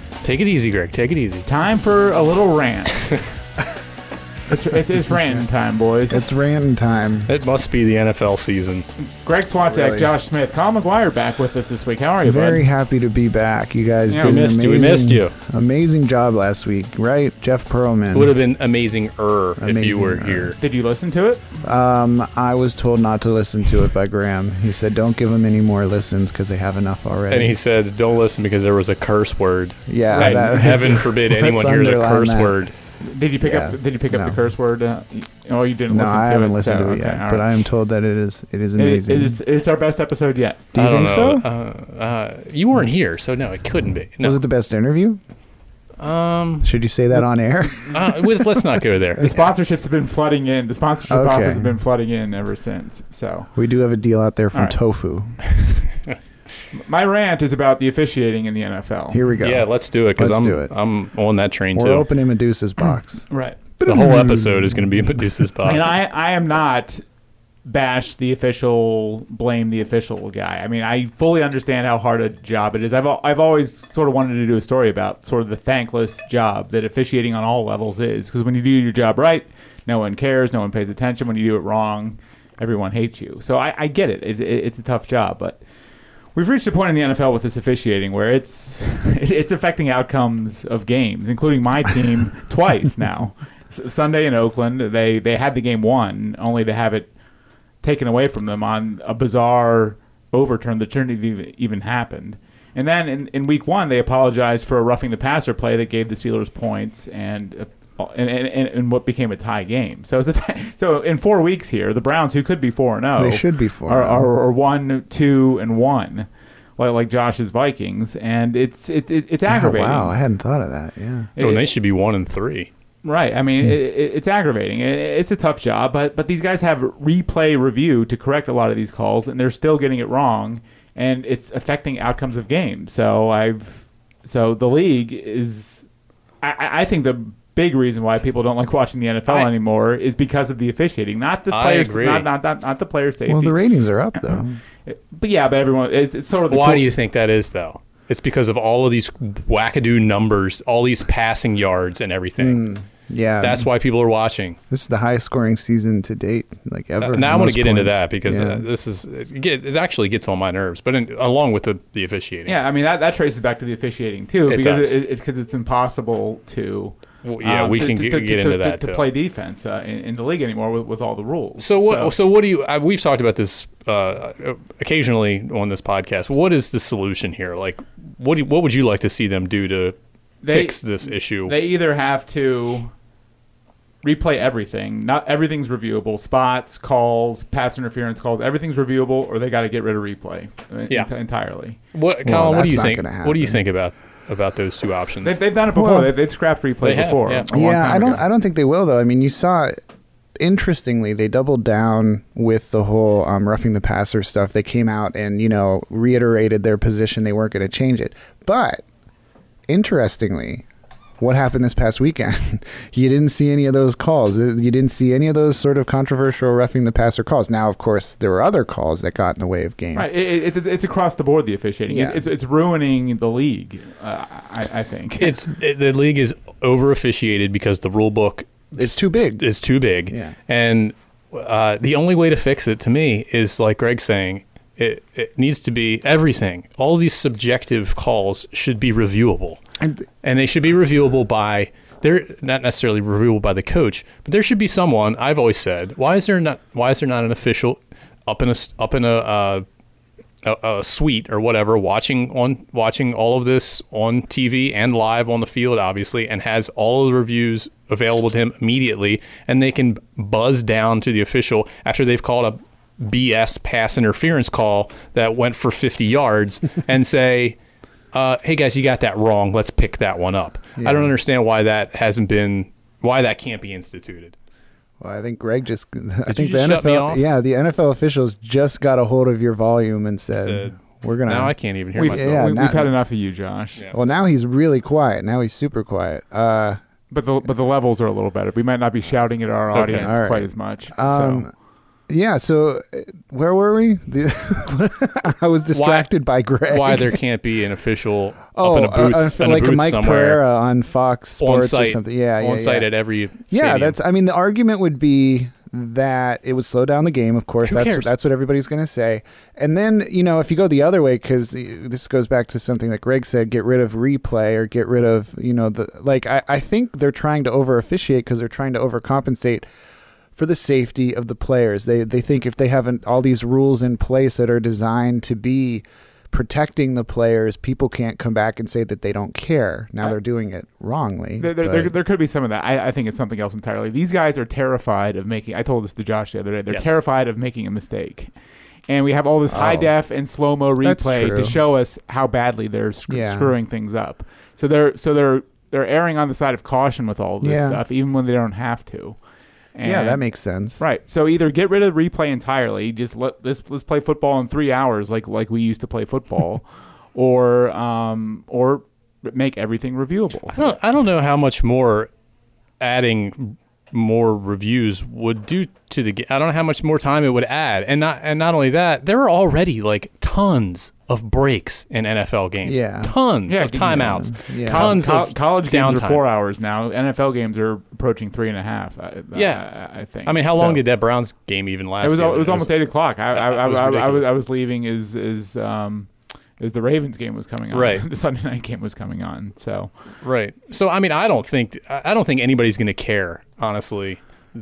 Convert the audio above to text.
Take it easy, Greg. Take it easy. time for a little rant. it's, it's, it's ranting time, boys. It's random time. It must be the NFL season. Greg Swatek, Really? Josh Smith, Colin McGuire back with us this week. How are you, Very bud? happy to be back. You guys Yeah, did we an missed amazing, you. We missed you. Amazing job last week, right, Jeff Perlman? It would have been amazing er if you were Amazing-er. here. Did you listen to it? Um, I was told not to listen to it by Graham. He said, "Don't give them any more listens because they have enough already." And he said, "Don't listen because there was a curse word." yeah, And that- heaven forbid let's anyone hears a underline curse that. word. Did you pick Yeah. up? Did you pick up No. the curse word? Uh, y- oh, you didn't No, listen to I it. haven't listened so, to it okay, yet, all but right. I am told that it is it is It- amazing. it is, it's our best episode yet. Do you I don't think know. so? Uh, uh, you weren't here, so no, it couldn't be. No. Was it the best interview? um, Should you say that on air? uh, with, let's not go there. The sponsorships have been flooding in. The sponsorship Okay. offers have been flooding in ever since. So we do have a deal out there from All right. Tofu. my rant is about the officiating in the NFL. Here we go. Yeah, let's do it because Let's I'm do it. I'm on that train We're too. opening Medusa's box. right. The whole episode is going to be Medusa's box. And I, I am not bash the official, blame the official guy. I mean, I fully understand how hard a job it is. I've, al- I've always sort of wanted to do a story about sort of the thankless job that officiating on all levels is. Because when you do your job right, no one cares, no one pays attention. When you do it wrong, everyone hates you. So I, I get it. It, it. It's a tough job, but we've reached a point in the NFL with this officiating where it's it's affecting outcomes of games, including my team twice now. S- Sunday in Oakland, they they had the game won, only to have it taken away from them on a bizarre overturn that shouldn't have even- even happened. And then in, in week one, they apologized for a roughing the passer play that gave the Steelers points and uh, and, and, and, and what became a tie game. So it's a- so in four weeks here, the Browns, who could be four and zero, They should be 4 are, and oh. 0. are, are one, two, and one, like like Josh's Vikings, and it's it's it, it's Oh, aggravating. wow, I hadn't thought of that. Yeah. oh, and they should be one and three. Right. I Hmm. mean, it, it, it's aggravating. It, it's a tough job, but but these guys have replay review to correct a lot of these calls, and they're still getting it wrong, and it's affecting outcomes of games. So I've so the league is, I- I, I think the big reason why people don't like watching the NFL I- anymore is because of the officiating, not the I players, agree. not not not, not the player safety. Well, the ratings are up though. but yeah, but everyone, it's, it's sort of the Why cool- do you think that is, though? It's because of all of these wackadoo numbers, all these passing yards, and everything. Hmm. Yeah. That's why people are watching. This is the highest scoring season to date, like ever. now I want Most to get into points. that because Yeah. uh, this is it, get, it actually gets on my nerves, but in, along with the, the officiating. Yeah, I mean that, that traces back to the officiating too, It because does. it, it's because it's impossible to. Well, yeah, we to- can to- get- to- get to- into to- that, to too. play defense uh, in, in the league anymore with, with all the rules. So what? So, what do you? I, we've talked about this uh, occasionally on this podcast. What is the solution here? Like, what do you, what would you like to see them do to They- fix this issue? They either have to replay everything. Not everything's reviewable. Spots, calls, pass interference calls, everything's reviewable, or they got to get rid of replay uh, Yeah. ent- entirely. what, Colin? Well, what do that's you not think? gonna What do you happen. think about about those two options? They, they've done it before. Well, they, they've scrapped replay they have, before. yeah. a long yeah, time I don't. ago. I don't think they will though. I mean, you saw. Interestingly, they doubled down with the whole um, roughing the passer stuff. They came out and you know reiterated their position. They weren't going to change it. But interestingly, what happened this past weekend? you didn't see any of those calls. Uh, You didn't see any of those sort of controversial roughing the passer calls. Now, of course, there were other calls that got in the way of games. Right, it, it, it's across the board the officiating. Yeah. It, it's, it's ruining the league. Uh, I, I think it's it, the league is over officiated because the rule book It's too big. is too big. Yeah. And uh, the only way to fix it to me is like Greg's saying, it, it needs to be everything. All these subjective calls should be reviewable. And- And, they should be reviewable by, they're not necessarily reviewable by the coach, but there should be someone, I've always said, why is there not, why is there not an official up in a, s- up in a, uh, a, a suite or whatever watching on watching all of this on TV and live on the field obviously and has all of the reviews available to him immediately and they can buzz down to the official after they've called a BS pass interference call that went for 50 yards and say uh, hey guys you got that wrong let's pick that one up I don't understand why that hasn't been why that can't be instituted Well, I think Greg just. I you think just the shut NFL. me off? Yeah, the NFL officials just got a hold of your volume and said, Said, "We're gonna." now I can't even hear we've, myself yeah. we, now- have had enough of you, Josh. Yeah. well, now he's really quiet. Now he's super quiet. Uh, But the but the levels are a little better. We might not be shouting at our Okay. audience All right. quite as much. um, so yeah. So uh, where were we? The- I was distracted by Greg. Why there can't be an official Oh, up in a booth, uh, uh, in a like booth Mike somewhere Pereira on Fox on uh, Sports site or something. Yeah, yeah, on site yeah. at every Yeah, stadium. that's. I mean, the argument would be that it would slow down the game. Of course, Who that's cares? that's what everybody's going to say. And then you know, if you go the other way, because this goes back to something that Greg said: get rid of replay or get rid of you know the like. I, I think they're trying to over officiate because they're trying to overcompensate for the safety of the players. They they think if they haven't all these rules in place that are designed to be protecting the players, people can't come back and say that they don't care. Now they're doing it wrongly. There, there, but- there, there could be some of that. I, I think it's something else entirely. These guys are terrified of making. I told this to Josh the other day. They're Yes. terrified of making a mistake, and we have all this high Oh. def and slow mo That's replay to true. show us how badly they're sc- Yeah. screwing things up. So they're so they're they're erring on the side of caution with all this Yeah. stuff, even when they don't have to. yeah, that And- makes sense. Right. So either get rid of replay entirely, just let let's let's play football in three hours like like we used to play football, or um or make everything reviewable. I don't, I don't know how much more adding more reviews would do to the game. I don't know how much more time it would add. And not and not only that, there are already like tons of breaks in NFL games. Yeah. Tons Yeah, of timeouts. yeah. Yeah. Tons Col- of college games downtime. are four hours now. NFL games are approaching three and a half. I, Yeah. I, I think. I mean, how long So- did that Browns game even last? it was? the al- other It was day? almost eight o'clock. I I, I, It was I, I was ridiculous. I was leaving as as um as the Ravens game was coming on. Right. the Sunday night game was coming on. So Right. So I mean, I don't think I I don't think anybody's going to care, honestly,